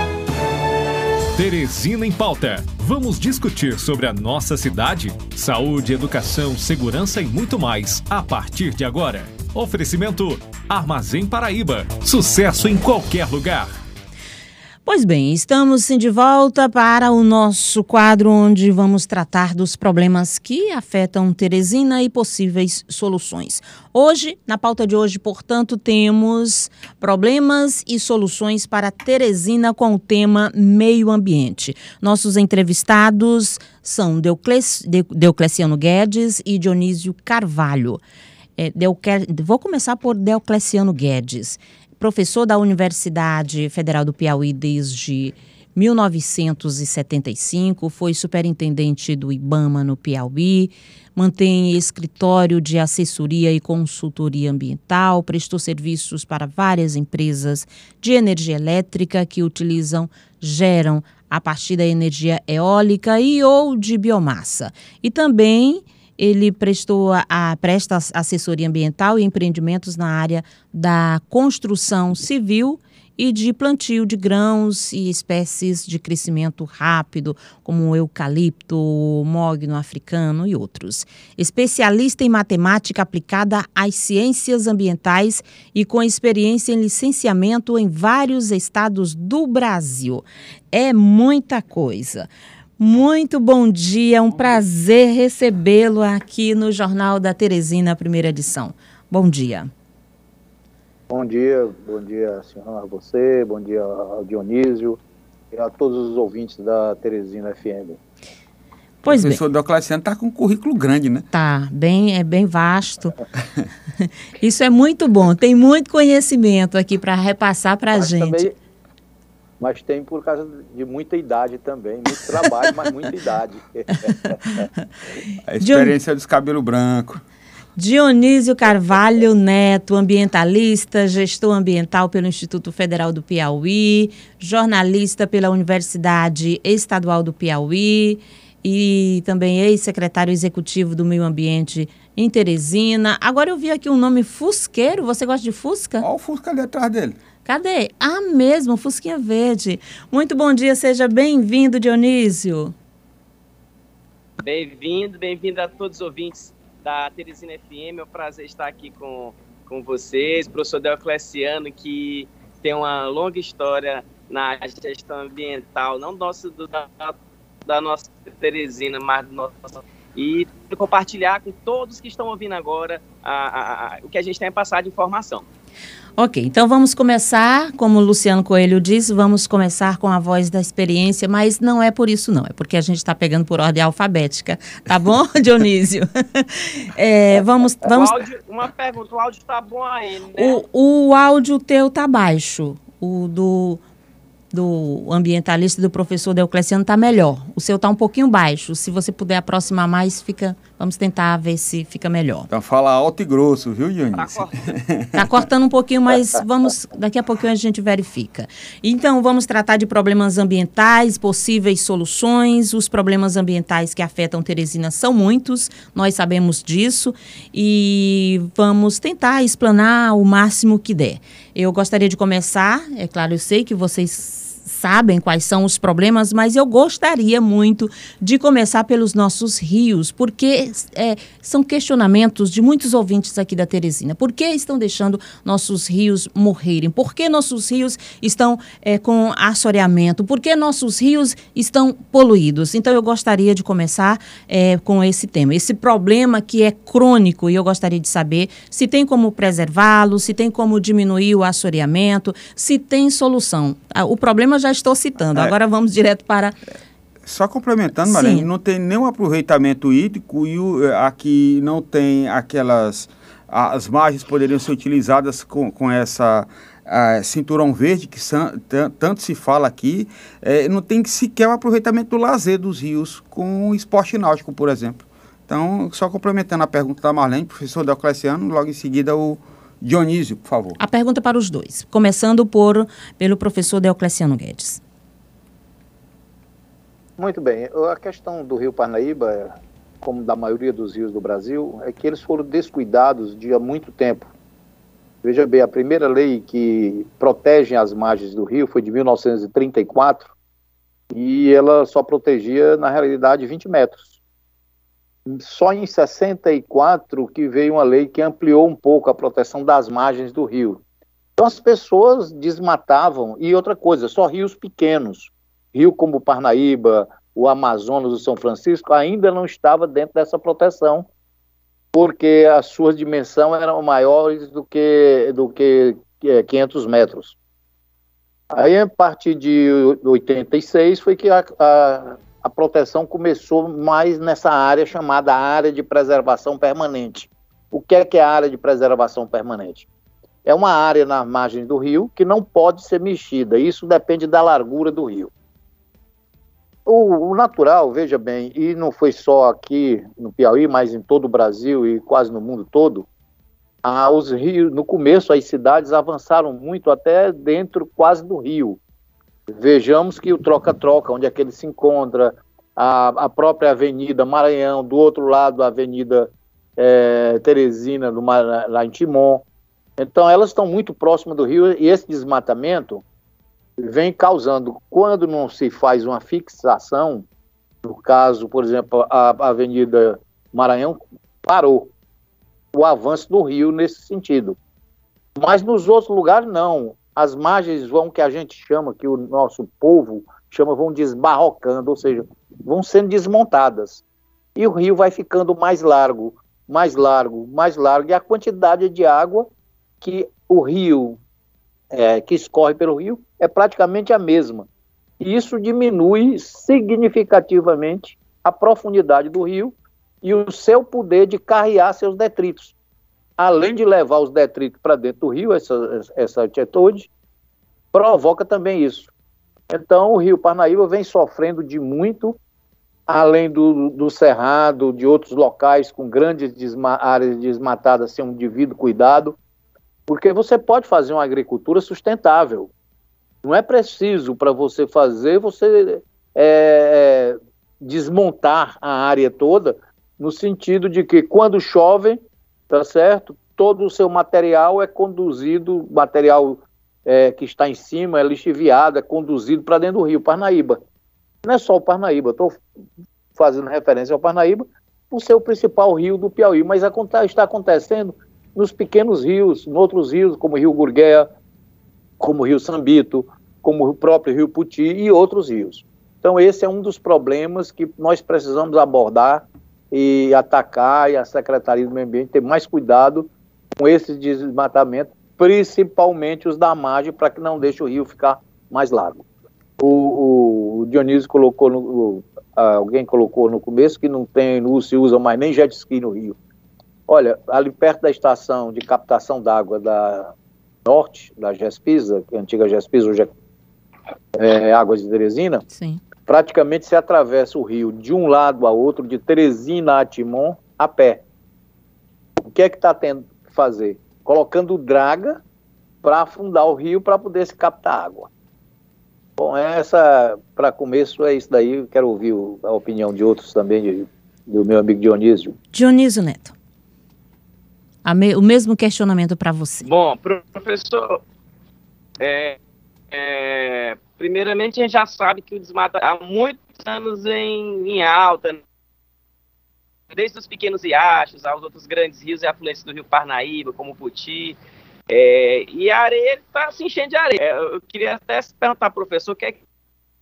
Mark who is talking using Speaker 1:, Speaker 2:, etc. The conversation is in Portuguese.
Speaker 1: Teresina em Pauta. Vamos discutir sobre a nossa cidade, saúde, educação, segurança e muito mais a partir de agora. Oferecimento Armazém Paraíba. Sucesso em qualquer lugar.
Speaker 2: Pois bem, estamos de volta para o nosso quadro onde vamos tratar dos problemas que afetam Teresina e possíveis soluções. Hoje, na pauta de hoje, portanto, temos problemas e soluções para Teresina com o tema meio ambiente. Nossos entrevistados são Deocleciano Guedes e Dionísio Carvalho. É, Vou começar por Deocleciano Guedes professor da Universidade Federal do Piauí desde 1975, foi superintendente do IBAMA no Piauí, mantém escritório de assessoria e consultoria ambiental, prestou serviços para várias empresas de energia elétrica que utilizam, geram a partir da energia eólica e ou de biomassa. E também ele prestou a, presta assessoria ambiental e empreendimentos na área da construção civil e de plantio de grãos e espécies de crescimento rápido, como o eucalipto, o mogno africano e outros. Especialista em matemática aplicada às ciências ambientais e com experiência em licenciamento em vários estados do Brasil. É muita coisa. Muito bom dia, é um prazer recebê-lo aqui no Jornal da Teresina, primeira edição. Bom dia.
Speaker 3: Bom dia, bom dia, senhora, a você, bom dia ao Dionísio e a todos os ouvintes da Teresina FM.
Speaker 4: Pois o professor bem. Diocleciano está com um currículo grande, né?
Speaker 2: Tá, bem, é bem vasto. Isso é muito bom, tem muito conhecimento aqui para repassar para a gente. Também
Speaker 3: mas tem por causa de muita idade também, muito trabalho, mas muita idade.
Speaker 4: A experiência Dion... dos cabelos brancos.
Speaker 2: Dionísio Carvalho Neto, ambientalista, gestor ambiental pelo Instituto Federal do Piauí, jornalista pela Universidade Estadual do Piauí e também ex-secretário executivo do Meio Ambiente em Teresina. Agora eu vi aqui um nome Fusqueiro. Você gosta de Fusca?
Speaker 4: Olha o Fusca ali atrás dele.
Speaker 2: Cadê? Ah, mesmo, Fusquinha Verde. Muito bom dia, seja bem-vindo, Dionísio.
Speaker 5: Bem-vindo, bem-vindo a todos os ouvintes da Teresina FM. É um prazer estar aqui com, com vocês. Professor Deocleciano, que tem uma longa história na gestão ambiental, não nosso, do, da, da nossa Teresina, mas do nosso e compartilhar com todos que estão ouvindo agora a, a, a, o que a gente tem a passar de informação.
Speaker 2: Ok, então vamos começar, como o Luciano Coelho disse, vamos começar com a voz da experiência, mas não é por isso não, é porque a gente está pegando por ordem alfabética, tá bom, Dionísio?
Speaker 5: é, vamos, vamos... Áudio, uma pergunta, o áudio está bom aí, né?
Speaker 2: O, o áudio teu tá baixo, o do do ambientalista e do professor Deocleciano está melhor. O seu está um pouquinho baixo. Se você puder aproximar mais, fica. Vamos tentar ver se fica melhor.
Speaker 4: Então fala alto e grosso, viu, Dionísio?
Speaker 2: Está cortando um pouquinho, mas vamos. Daqui a pouquinho a gente verifica. Então, vamos tratar de problemas ambientais, possíveis soluções. Os problemas ambientais que afetam Teresina são muitos, nós sabemos disso. E vamos tentar explanar o máximo que der. Eu gostaria de começar, é claro, eu sei que vocês sabem quais são os problemas, mas eu gostaria muito de começar pelos nossos rios, porque é, são questionamentos de muitos ouvintes aqui da Teresina. Por que estão deixando nossos rios morrerem? Por que nossos rios estão é, com assoreamento? Por que nossos rios estão poluídos? Então eu gostaria de começar é, com esse tema, esse problema que é crônico, e eu gostaria de saber se tem como preservá-lo, se tem como diminuir o assoreamento, se tem solução. Ah, o problema já estou citando. É. Agora vamos direto para.
Speaker 4: Só complementando, Marlene, não tem nenhum aproveitamento hídrico e o, eh, aqui não tem aquelas. As margens poderiam ser utilizadas com, com essa. cinturão verde, que são, tanto se fala aqui, é, não tem sequer o aproveitamento do lazer dos rios com esporte náutico, por exemplo. Então, só complementando a pergunta da Marlene, professor Deocleciano, logo em seguida o, Dionísio, por favor.
Speaker 2: A pergunta para os dois, começando por pelo professor Deocleciano Guedes.
Speaker 3: Muito bem. A questão do Rio Parnaíba, como da maioria dos rios do Brasil, é que eles foram descuidados de há muito tempo. Veja bem, a primeira lei que protege as margens do rio foi de 1934 e ela só protegia, na realidade, 20 metros. Só em 64 que veio uma lei que ampliou um pouco a proteção das margens do rio. Então as pessoas desmatavam, e outra coisa, só rios pequenos, rio como o Parnaíba, o Amazonas, o São Francisco, ainda não estava dentro dessa proteção, porque as suas dimensões eram maiores do que, do que 500 é, metros. Aí, a partir de 86, foi que a, a, a proteção começou mais nessa área chamada área de preservação permanente. O que é, que é a área de preservação permanente? É uma área na margem do rio que não pode ser mexida. Isso depende da largura do rio. O, o, natural, veja bem, e não foi só aqui no Piauí, mas em todo o Brasil e quase no mundo todo, ah, os rios, no começo as cidades avançaram muito até dentro quase do rio. Vejamos que o troca-troca, onde é que ele se encontra, a, a própria Avenida Maranhão, do outro lado a Avenida é, Teresina, do, lá em Timon. Então elas estão muito próximas do rio e esse desmatamento vem causando, quando não se faz uma fixação, no caso, por exemplo, a, Avenida Maranhão parou o avanço do rio nesse sentido. Mas nos outros lugares, não. As margens vão, que a gente chama, que o nosso povo chama, vão desbarrocando, ou seja, vão sendo desmontadas. E o rio vai ficando mais largo, mais largo, mais largo, e a quantidade de água que o rio, é, que escorre pelo rio, é praticamente a mesma. E isso diminui significativamente a profundidade do rio e o seu poder de carrear seus detritos. Além de levar os detritos para dentro do rio, essa, essa atitude provoca também isso. Então, o rio Parnaíba vem sofrendo de muito, além do, do cerrado, de outros locais com grandes desma áreas desmatadas sem um devido cuidado, porque você pode fazer uma agricultura sustentável. Não é preciso para você fazer, você é, é, desmontar a área toda, no sentido de que quando chove, tá certo? Todo o seu material é conduzido, material é, que está em cima, é lixiviado, é conduzido para dentro do rio Parnaíba. Não é só o Parnaíba, estou fazendo referência ao Parnaíba, o principal rio do Piauí, mas está acontecendo nos pequenos rios, em outros rios, como o Rio Gurgueia, como o Rio Sambito, como o próprio Rio Puti e outros rios. Então, esse é um dos problemas que nós precisamos abordar e atacar, e a Secretaria do Meio Ambiente ter mais cuidado com esse desmatamento, principalmente os da margem, para que não deixe o rio ficar mais largo. O, o Dionísio colocou, no, alguém colocou no começo que não tem, não se usa mais nem jet ski no rio. Olha, ali perto da estação de captação d'água da Norte, da Gespisa, é antiga Gespisa, hoje é é, Águas de Teresina,
Speaker 2: Sim.
Speaker 3: Praticamente se atravessa o rio de um lado a outro, de Teresina a Timon, a pé. O que é que está tendo que fazer? Colocando draga para afundar o rio para poder se captar água. Bom, essa, para começo, é isso daí. Quero ouvir a opinião de outros também, de, do meu amigo Dionísio.
Speaker 2: Dionísio Neto. Me, o mesmo questionamento para você.
Speaker 5: Bom, professor, é, é, primeiramente, a gente já sabe que o desmato há muitos anos em, em alta, desde os pequenos riachos aos outros grandes rios e afluentes do rio Parnaíba, como o Puti, é, e a areia está se enchendo de areia. É, eu queria até perguntar ao professor o que, é que